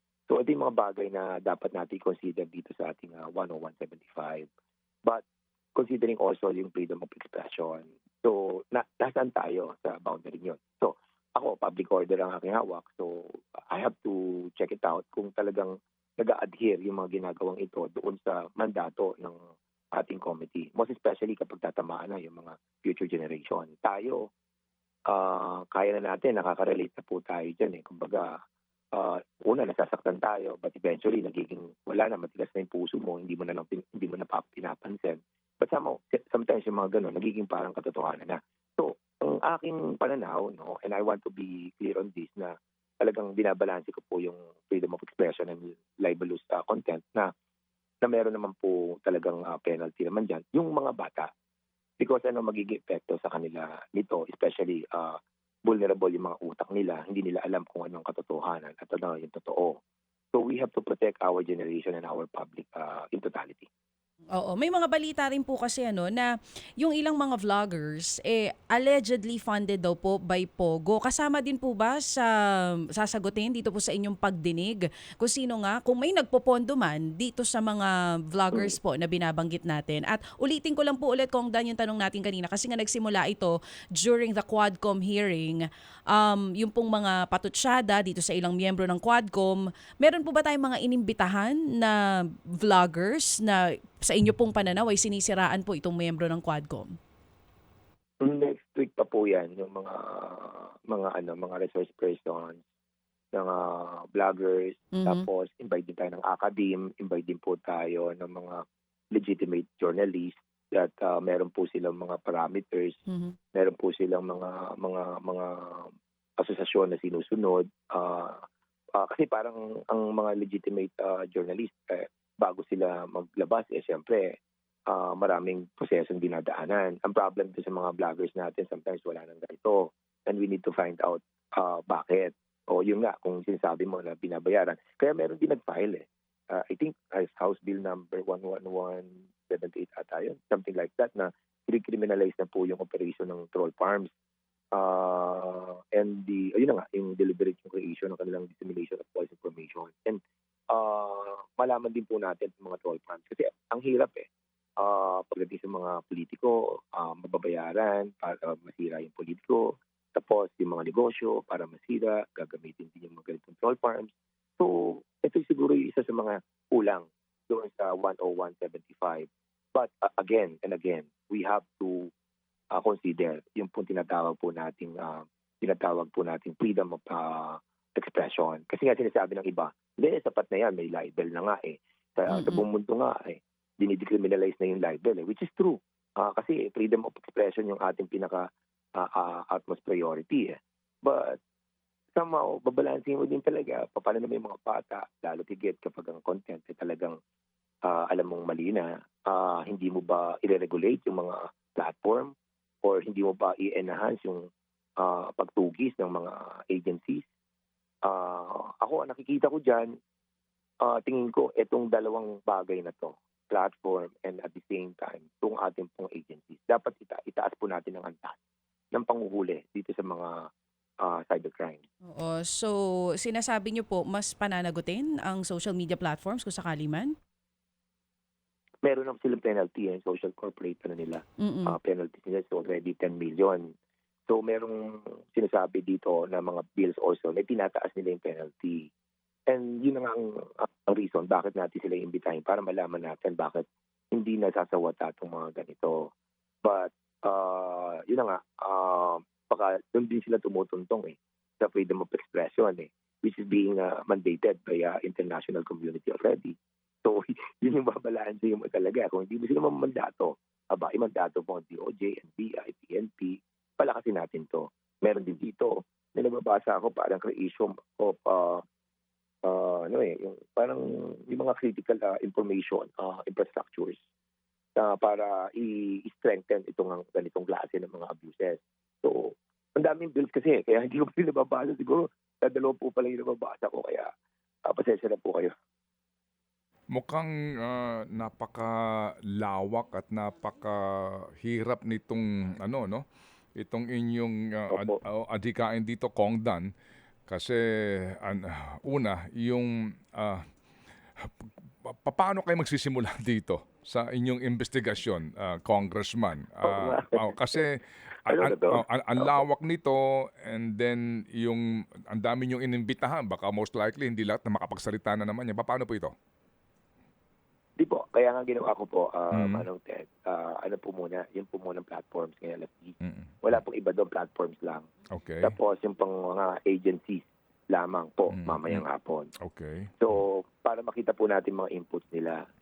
So ito yung mga bagay na dapat natin consider dito sa ating uh, 10175. But considering also yung freedom of expression. So, na, nasaan tayo sa boundary yun? So, ako, public order ang aking hawak. So, I have to check it out kung talagang nag-adhere yung mga ginagawang ito doon sa mandato ng ating committee. Most especially kapag tatamaan na yung mga future generation. Tayo, ah, kaya na natin, nakaka-relate na po tayo dyan eh. Kumbaga, ah, una, nasasaktan tayo, but eventually, nagiging, wala na, matigas na yung puso mo, hindi mo na lang, hindi mo na pa pinapansin. But somehow, sometimes yung mga ganun, nagiging parang katotohanan na. Ang aking pananaw, no, and I want to be clear on this, na talagang binabalanse ko po yung freedom of expression and libelous uh, content na na meron naman po talagang uh, penalty naman dyan, yung mga bata. Because ano magiging epekto sa kanila nito, especially uh, vulnerable yung mga utak nila, hindi nila alam kung anong katotohanan at ano yung totoo. So we have to protect our generation and our public uh, in totality. Oo, may mga balita rin po kasi ano na yung ilang mga vloggers eh allegedly funded daw po by Pogo. Kasama din po ba sa sasagutin dito po sa inyong pagdinig kung sino nga kung may nagpopondo man dito sa mga vloggers po na binabanggit natin. At ulitin ko lang po ulit kung Dan yung tanong natin kanina kasi nga nagsimula ito during the Quadcom hearing. Um, yung pong mga patutsyada dito sa ilang miyembro ng Quadcom, meron po ba tayong mga inimbitahan na vloggers na sa inyo pong pananaw ay sinisiraan po itong miyembro ng Quadcom? Next week pa po yan, yung mga mga ano, mga resource persons, mga vloggers, Mhm. tapos invite din tayo ng academe, invite din po tayo ng mga legitimate journalists that uh, meron po silang mga parameters, Mhm. meron po silang mga mga mga asosasyon na sinusunod. Ah, ah, kasi parang ang mga legitimate ah, journalist eh, bago sila maglabas eh syempre ah, maraming prosesong dinadaanan. Ang problem din sa mga vloggers natin sometimes wala nang ganito and we need to find out ah, bakit. O yun nga kung sinasabi mo na binabayaran. Kaya meron din nag-file eh. Ah, I think as House Bill number 11178 ata yun, something like that na criminalize na po yung operation ng troll farms. Uh, and the, ayun na nga, yung deliberate creation ng kanilang dissemination of false information. And uh, malaman din po natin yung mga troll farms. Kasi ang hirap eh. Uh, pagdating sa mga politiko, uh, mababayaran para masira yung politiko. Tapos yung mga negosyo para masira, gagamitin din yung mga ganitong troll farms. So, ito siguro yung isa sa mga kulang doon sa 10175. But uh, again and again, we have to uh, consider yung pong tinatawag po nating uh, tinatawag po nating freedom of uh, expression. Kasi nga sinasabi ng iba, hindi, sapat na yan, may libel na nga eh. Sa, sa Mm-mm. buong mundo nga eh, dinidecriminalize na yung libel eh, which is true. Ah, kasi freedom of expression yung ating pinaka ah, ah, utmost priority eh. But somehow, babalansin mo din talaga, paano naman yung mga bata, lalo tigit kapag ang content ay talagang ah, alam mong mali na, ah, hindi mo ba i-regulate yung mga platform or hindi mo ba i-enhance yung ah, pagtugis ng mga agencies. Ah, ako, ang nakikita ko dyan, ah, tingin ko, itong dalawang bagay na to, platform and at the same time, itong ating pong agencies, dapat ita itaas po natin ang antas ng panguhuli dito sa mga ah, cybercrime. Oo, so sinasabi niyo po mas pananagutin ang social media platforms kung sakali man? Meron na silang penalty, yung social corporate ano nila. Mm-mm. uh, penalty nila is already 10 million. So merong sinasabi dito na mga bills also na tinataas nila yung penalty. And yun na nga ang, ang reason bakit natin sila imbitahin para malaman natin bakit hindi nasasawata itong mga ganito. But uh, yun na nga, uh, baka doon din sila tumutuntong eh sa freedom of expression eh which is being uh, mandated by uh, international community already. So, yun yung babalansin mo talaga. Kung hindi mo sila mamandato, aba, imandato mo ang DOJ, NBI, PNP, palakasin natin to. Meron din dito, na nababasa ako parang creation of, uh, uh, ano eh, yung, parang yung mga critical uh, information uh, infrastructures na para i- i-strengthen itong ganitong klase ng mga abuses. So, ang daming bills kasi, kaya hindi ko pa rin nababasa. Siguro, dadalawa po pala yung nababasa ko, kaya uh, pasensya na po kayo. Mukhang ah, napakalawak at napakahirap nitong ano no itong inyong ah, ad- adhikain dito Kongdan. Kasi an, una yung pa- paano kayo magsisimula dito sa inyong investigasyon ah, congressman? Oo ah, kasi an, Ano an, an- ang lawak nito and then yung ang dami niyong inimbitahan. Baka most likely hindi lahat na makapagsalita na naman yan. Paano po ito kaya nga ginawa ko po, uh, Mm. Manong Ted, ah, ano po muna, yun po muna platforms ngayon. Mm-mm. Wala pong iba doon, platforms lang. okay Tapos yung pang mga agencies lamang po, Mm, mamayang mm. hapon. okay So, para makita po natin mga inputs nila.